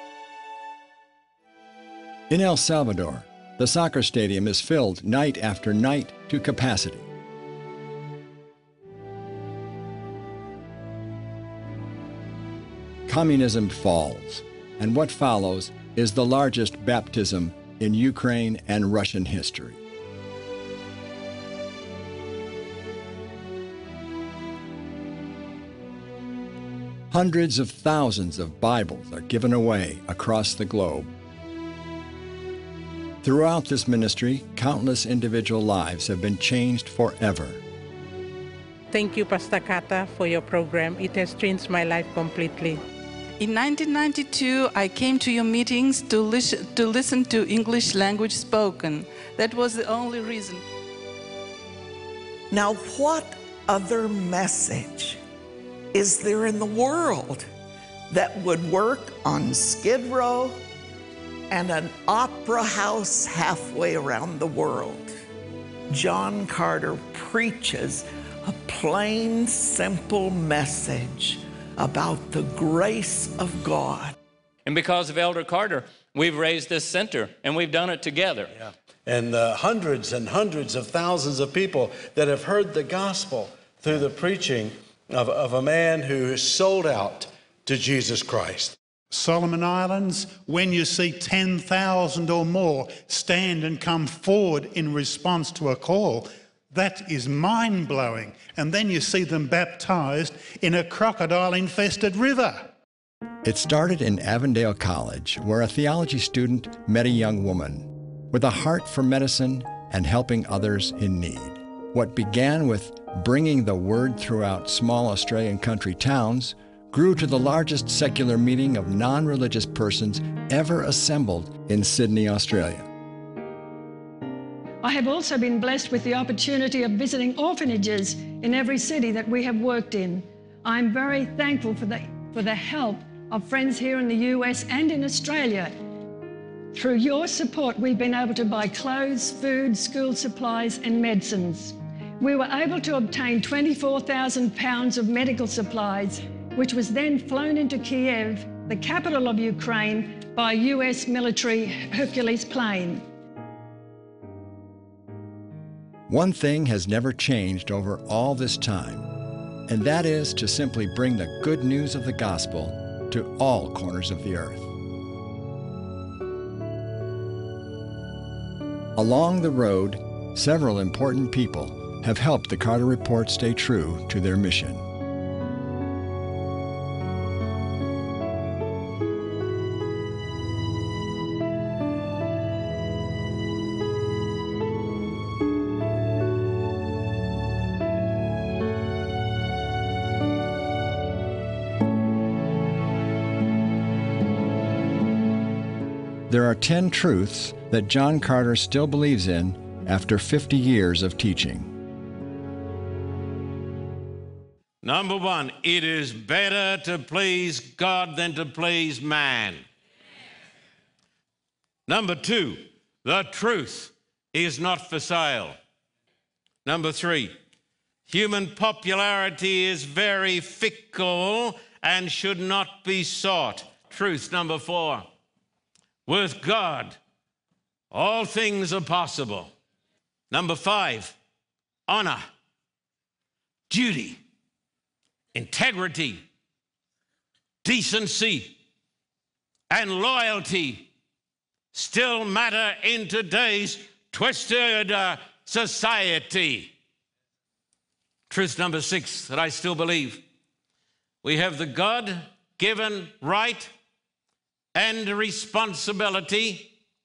In El Salvador, the soccer stadium is filled night after night to capacity. Communism falls, and what follows is the largest baptism in Ukraine and Russian history. Hundreds of thousands of Bibles are given away across the globe. Throughout this ministry, countless individual lives have been changed forever. Thank you, Pastor Carter, for your program. It has changed my life completely. In 1992, I came to your meetings to listen, to listen to English language spoken. That was the only reason. Now, what other message is there in the world that would work on Skid Row and an opera house halfway around the world? John Carter preaches a plain, simple message about the grace of God. And because of Elder Carter, we've raised this center and we've done it together. Yeah. And uh, hundreds and hundreds of thousands of people that have heard the gospel through the preaching of, of a man who is sold out to Jesus Christ. Solomon Islands, when you see 10,000 or more stand and come forward in response to a call, that is mind blowing. And then you see them baptized in a crocodile infested river. It started in Avondale College, where a theology student met a young woman with a heart for medicine and helping others in need. What began with bringing the word throughout small Australian country towns grew to the largest secular meeting of non religious persons ever assembled in Sydney, Australia. I have also been blessed with the opportunity of visiting orphanages in every city that we have worked in. I'm very thankful for the, for the help of friends here in the US and in Australia. Through your support, we've been able to buy clothes, food, school supplies, and medicines. We were able to obtain 24,000 pounds of medical supplies, which was then flown into Kiev, the capital of Ukraine, by a US military Hercules plane. One thing has never changed over all this time, and that is to simply bring the good news of the gospel to all corners of the earth. Along the road, several important people have helped the Carter Report stay true to their mission. There are 10 truths that John Carter still believes in after 50 years of teaching. Number one, it is better to please God than to please man. Number two, the truth is not for sale. Number three, Human popularity is very fickle and should not be sought. Truth number four with God, all things are possible. Number five, honor, duty, integrity, decency, and loyalty still matter in today's twisted uh, society. Truth number six that I still believe we have the God given right and responsibility